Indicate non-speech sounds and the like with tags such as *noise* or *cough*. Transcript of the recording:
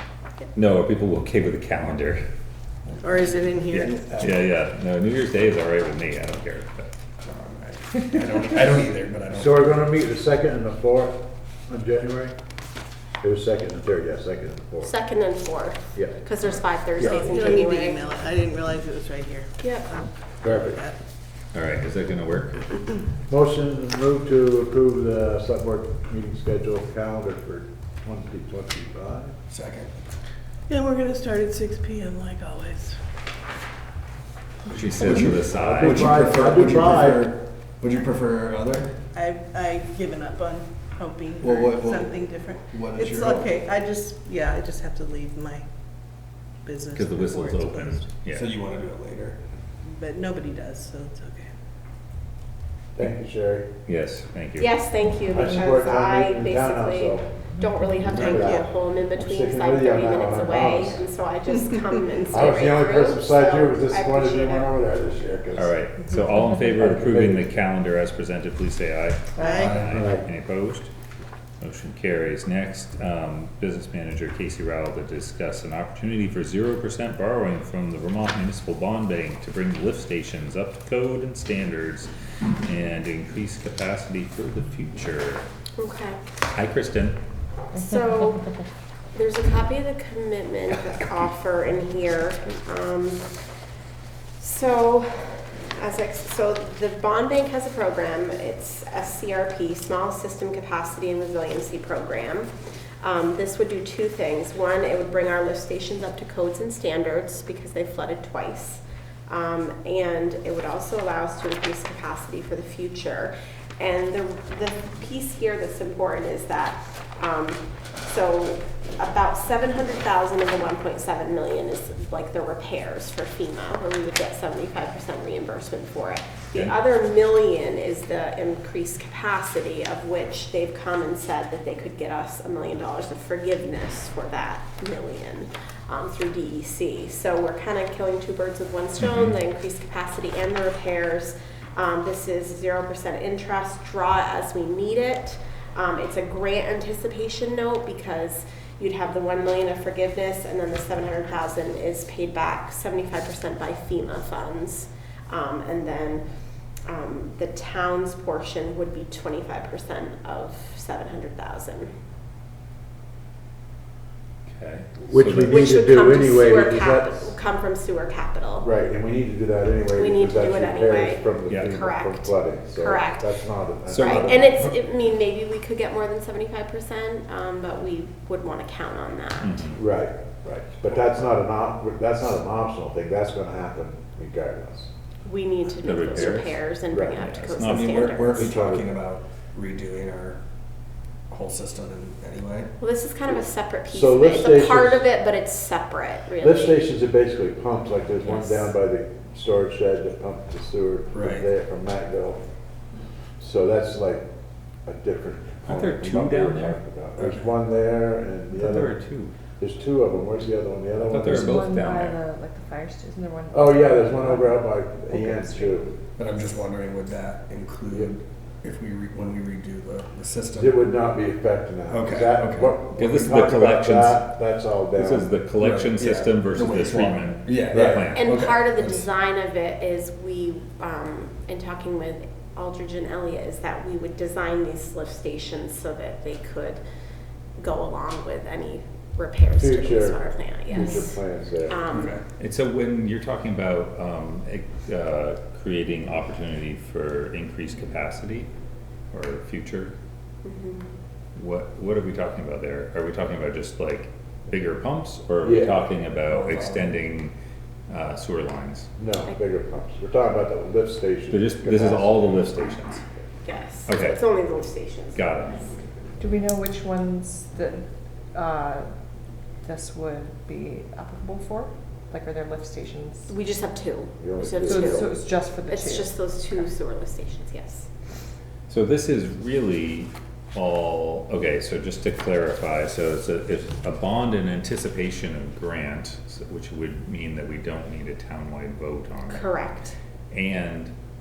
sure. no, are people okay with the calendar? Or is it in here? Yeah, yeah, yeah. No, New Year's Day is all right with me. I don't care. I don't, I don't either, but I So don't. we're gonna meet the second and the fourth on January? It was second and third, yeah, second and fourth. Second and fourth. Yeah. Because there's five Thursdays in You don't need to January. email it. I didn't realize it was right here. Yep. Perfect. All right, is that gonna work? Motion to move to approve the select board meeting schedule calendar for twenty twenty-five. Second. Yeah, we're gonna start at six PM like always. She sits to the side. Would you prefer- would you prefer- Would you prefer other? I've, I've given up on hoping Well, for what- what- something different. what is It's your hope? okay, I just, yeah, I just have to leave my business. Because the before whistle's it's open. closed. Yeah. So you want to do it later? But nobody does, so it's okay. Thank you, Sherry. Yes, thank you. Yes, thank you, I because support town I meeting in town now, basically so. don't really have time to Thank go you. home in between, because sticking I'm with you on thirty that minutes one, I away, promise. and so I just come and stay *laughs* I was the only right person through, besides you who was so I disappointed you appreciate went it. over there this year. 'cause- All right, so all in favor of approving the calendar as presented, please say aye. I, Aye. Any opposed? Motion carries. Next, um, business manager Casey Rowell to discuss an opportunity for zero percent borrowing from the Vermont Municipal Bond Bank to bring lift stations up to code and standards and increase capacity for the future. Okay. Hi, Kristen. So, there's a copy of the commitment offer in here. Um, So, as, ex- so the bond bank has a program, it's SCRP, Small System Capacity and Resiliency Program. Um, This would do two things. One, it would bring our lift stations up to codes and standards because they flooded twice. Um, And it would also allow us to increase capacity for the future. And the, the piece here that's important is that, um, so about seven hundred thousand of the one point seven million is like the repairs for FEMA, where we would get seventy-five percent reimbursement for it. The Okay. other million is the increased capacity of which they've come and said that they could get us a million dollars of forgiveness for that million um, through DEC. So we're kind of killing two birds with one stone, the increased capacity and the repairs. Um, This is zero percent interest, draw as we need it. Um, it's a grant anticipation note because you'd have the one million of forgiveness and then the seven hundred thousand is paid back seventy-five percent by FEMA funds. Um, and then, um, the town's portion would be twenty-five percent of seven hundred thousand. Okay. Which So we that- need Which to would do come to anyway, sewer because cap, that's, come from sewer capital. right, and we need to do that anyway. We need because to do that's it repairs anyway. From the Yeah. FEMA, from Correct. flooding, so Correct. that's not. a- that's So- not Right, a- and it's, I mean, maybe we could get more than seventy-five percent, um, but we would wanna count on that. Mhm. Mm-hmm. Right, right, but that's not an op, that's not an optional thing, that's gonna happen regardless. We need to The make those repairs? repairs and bring it up Right, to yeah, it's codes not- I and mean, we're, we're standards. actually talking about redoing our whole system in any way. Well, this is kind of a separate piece So of it. lift It's a part stations- of it, but it's separate, really. Lift stations are basically pumps, like there's one Yes. down by the storage shed that pumps the sewer from Right. there, from Mattville. So that's like a different. Aren't there component two from what we down were there? talking about. There's Okay. one there and I the thought there were other, two. there's two of them, where's the other one, the other I one? thought there is- were both One down by there. the, like the fire station, isn't there one? Oh, yeah, there's one over out by Open Ian Street. too. But I'm just wondering, would that include if we, re- when we redo the, the system? It would not be affecting that. Okay, That- okay. what- Yeah, when this we is the talk about collections- that, That's all down. This is the collection Right, yeah. system versus The the wastewater. treatment. Yeah, the yeah. plan. And Okay. part of the That's- design of it is we, um, in talking with Aldridge and Elliott, is that we would design these lift stations so that they could go along with any repairs to the Future- wastewater plant, Future yes. plans there. Um, Okay. And so when you're talking about, um, ex- uh, creating opportunity for increased capacity or future, mhm. what, what are we talking about there? Are we talking about just like bigger pumps or are we Yeah. talking about extending, uh, sewer lines? No, bigger pumps. We're talking about the lift station. So just, this is capacity. all the lift stations. Yes, Okay. it's only the lift stations. Got it. Do we know which ones that, uh, this would be applicable for? Like, are there lift stations? We just have two. You We only just have do So it's, so two. it's just for the two? It's just those two sewer lift stations, yes. So this is really all, okay, so just to clarify, so it's a, if a bond in anticipation of grant, so- which would mean that we don't need a townwide vote on it. Correct. And